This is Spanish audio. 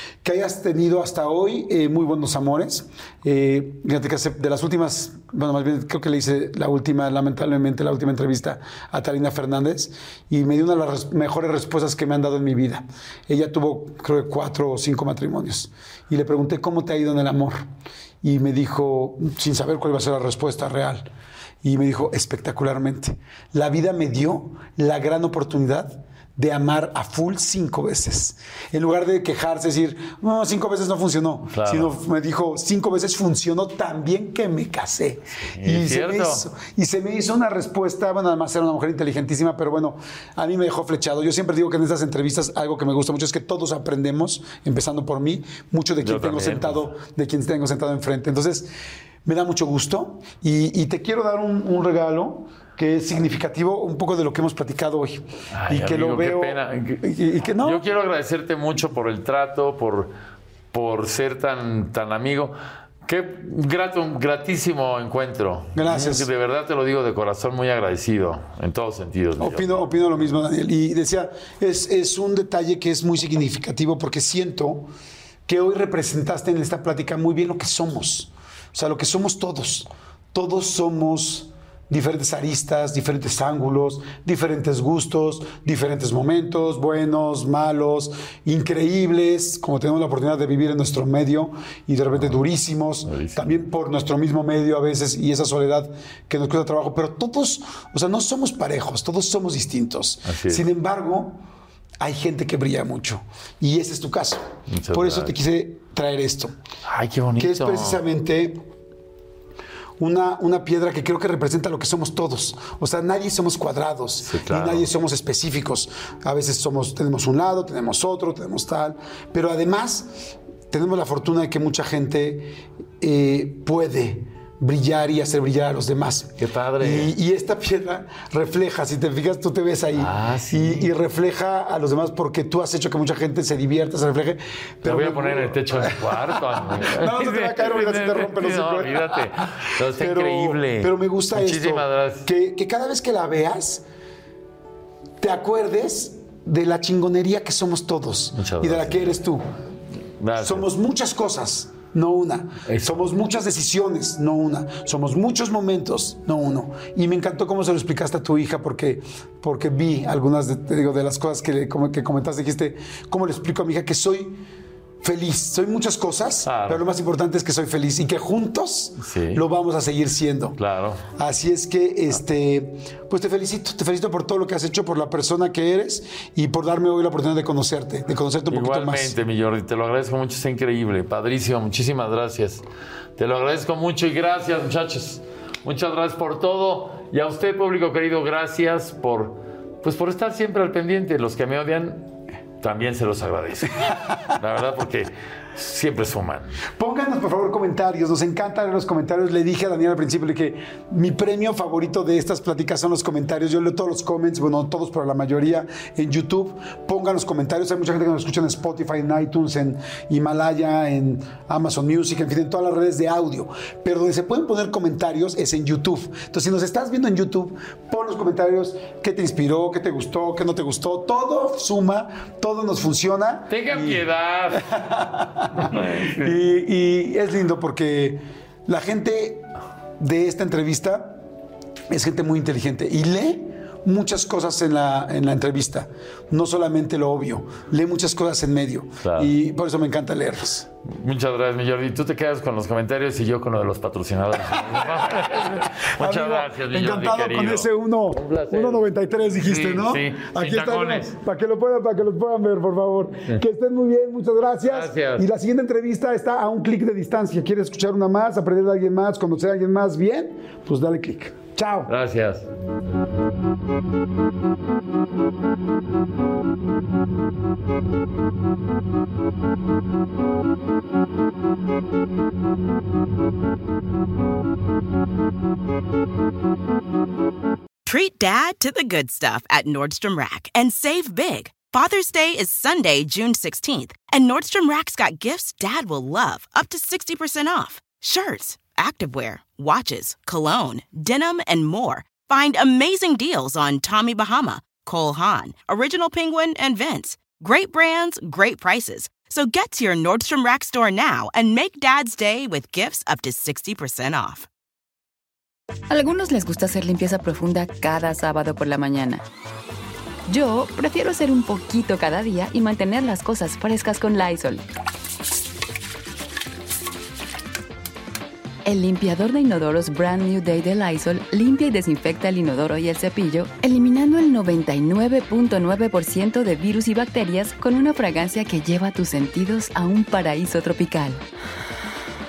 Que hayas tenido hasta hoy eh, muy buenos amores. Eh, fíjate que de las últimas, bueno, más bien creo que le hice la última, lamentablemente, la última entrevista a Tarina Fernández y me dio una de las res- mejores respuestas que me han dado en mi vida. Ella tuvo, creo que cuatro o cinco matrimonios. Y le pregunté cómo te ha ido en el amor. Y me dijo, sin saber cuál iba a ser la respuesta real, y me dijo espectacularmente, la vida me dio la gran oportunidad de amar a full cinco veces. En lugar de quejarse, decir, no, cinco veces no funcionó, Claro. sino me dijo, cinco veces funcionó tan bien que me casé. es se me hizo, y se me hizo una respuesta, bueno, además era una mujer inteligentísima, pero bueno, a mí me dejó flechado. Yo siempre digo que en estas entrevistas algo que me gusta mucho es que todos aprendemos, empezando por mí, mucho de quien Yo tengo también, sentado, de quien tengo sentado enfrente. Entonces, me da mucho gusto y, y te quiero dar un, un regalo que es significativo un poco de lo que hemos platicado hoy. Ay, y que amigo, lo qué veo. pena. Y, y que no. Yo quiero agradecerte mucho por el trato, por, por ser tan, tan amigo. Qué grato, gratísimo encuentro. Gracias. De verdad te lo digo de corazón, muy agradecido en todos sentidos. Opino, opino lo mismo, Daniel. Y decía, es, es un detalle que es muy significativo porque siento que hoy representaste en esta plática muy bien lo que somos. O sea, lo que somos todos. Todos somos diferentes aristas, diferentes ángulos, diferentes gustos, diferentes momentos, buenos, malos, increíbles, como tenemos la oportunidad de vivir en nuestro medio y de repente durísimos, Durísimo. también por nuestro mismo medio a veces y esa soledad que nos cuesta trabajo, pero todos, o sea, no somos parejos, todos somos distintos. Así. Sin embargo, hay gente que brilla mucho y ese es tu caso. Muchas por eso te gracias. quise traer esto, Ay, qué bonito. que es precisamente una, una piedra que creo que representa lo que somos todos. O sea, nadie somos cuadrados Sí, claro. y nadie somos específicos. A veces somos, tenemos un lado, tenemos otro, tenemos tal. Pero además, tenemos la fortuna de que mucha gente eh, puede brillar y hacer brillar a los demás. Qué padre. Y, y esta piedra refleja, si te fijas, tú te ves ahí. Ah, sí. y, y refleja a los demás porque tú has hecho que mucha gente se divierta, se refleje. Te voy a me- poner en el techo del cuarto. No, se te va a caer, mira, se te rompe los No, hocico. olvídate. No, está increíble. Pero me gusta Muchísimas esto. gracias. Que, que cada vez que la veas, te acuerdes de la chingonería que somos todos y de la que eres tú. Gracias. Somos muchas cosas, no una. Somos muchas decisiones, no una. Somos muchos momentos, no uno. Y me encantó cómo se lo explicaste a tu hija, porque, porque vi algunas de, te digo, de las cosas que, le- como que comentaste. Dijiste, ¿cómo le explico a mi hija que soy feliz? Soy muchas cosas, Claro. pero lo más importante es que soy feliz y que juntos Sí. lo vamos a seguir siendo. Claro. Así es que, este, pues te felicito, te felicito por todo lo que has hecho, por la persona que eres y por darme hoy la oportunidad de conocerte, de conocerte un poquito más. Igualmente, mi Jordi, te lo agradezco mucho, está increíble, padrísimo, muchísimas gracias. Te lo agradezco mucho y gracias, muchachos. Muchas gracias por todo. Y a usted, público querido, gracias por, pues por estar siempre al pendiente. Los que me odian, también se los agradezco. La verdad, porque siempre suman. Pónganos por favor comentarios, nos encanta leer los comentarios. Le dije a Daniel al principio que mi premio favorito de estas pláticas son los comentarios. Yo leo todos los comments, bueno, no todos, pero la mayoría en YouTube. Pongan los comentarios. Hay mucha gente que nos escucha en Spotify, en iTunes, en Himalaya, en Amazon Music, en fin, en todas las redes de audio. Pero donde se pueden poner comentarios es en YouTube. Entonces, si nos estás viendo en YouTube, pon los comentarios qué te inspiró, qué te gustó, qué no te gustó. Todo suma, todo nos funciona. Tengan piedad. y, es lindo porque la gente de esta entrevista es gente muy inteligente y lee muchas cosas en la, en la entrevista, no solamente lo obvio, lee muchas cosas en medio Claro. y por eso me encanta leerlas. Muchas gracias, mi Jordi. Tú te quedas con los comentarios y yo con lo de los patrocinadores. Muchas Amigo, gracias, mi Jordi, Encantado querido. con ese 1 placer. 1.93 dijiste, Sí, ¿no? sí, Aquí está, para que lo puedan, para que los puedan ver, por favor. Que estén muy bien, muchas gracias. Gracias. Y la siguiente entrevista está a un clic de distancia. ¿Quieres escuchar una más, aprender de alguien más, conocer a alguien más bien? Pues dale clic. Chao. Gracias. Treat dad to the good stuff at Nordstrom Rack and save big. Father's Day is Sunday, June 16th, and Nordstrom Rack's got gifts dad will love up to 60% off. Shirts, activewear, watches, cologne, denim, and more. Find amazing deals on Tommy Bahama, Cole Haan, Original Penguin, and Vince. Great brands, great prices. So get to your Nordstrom Rack store now and make dad's day with gifts up to 60% off. Algunos les gusta hacer limpieza profunda cada sábado por la mañana. Yo prefiero hacer un poquito cada día y mantener las cosas frescas con Lysol. El limpiador de inodoros Brand New Day de Lysol limpia y desinfecta el inodoro y el cepillo, eliminando el 99.9% de virus y bacterias con una fragancia que lleva tus sentidos a un paraíso tropical.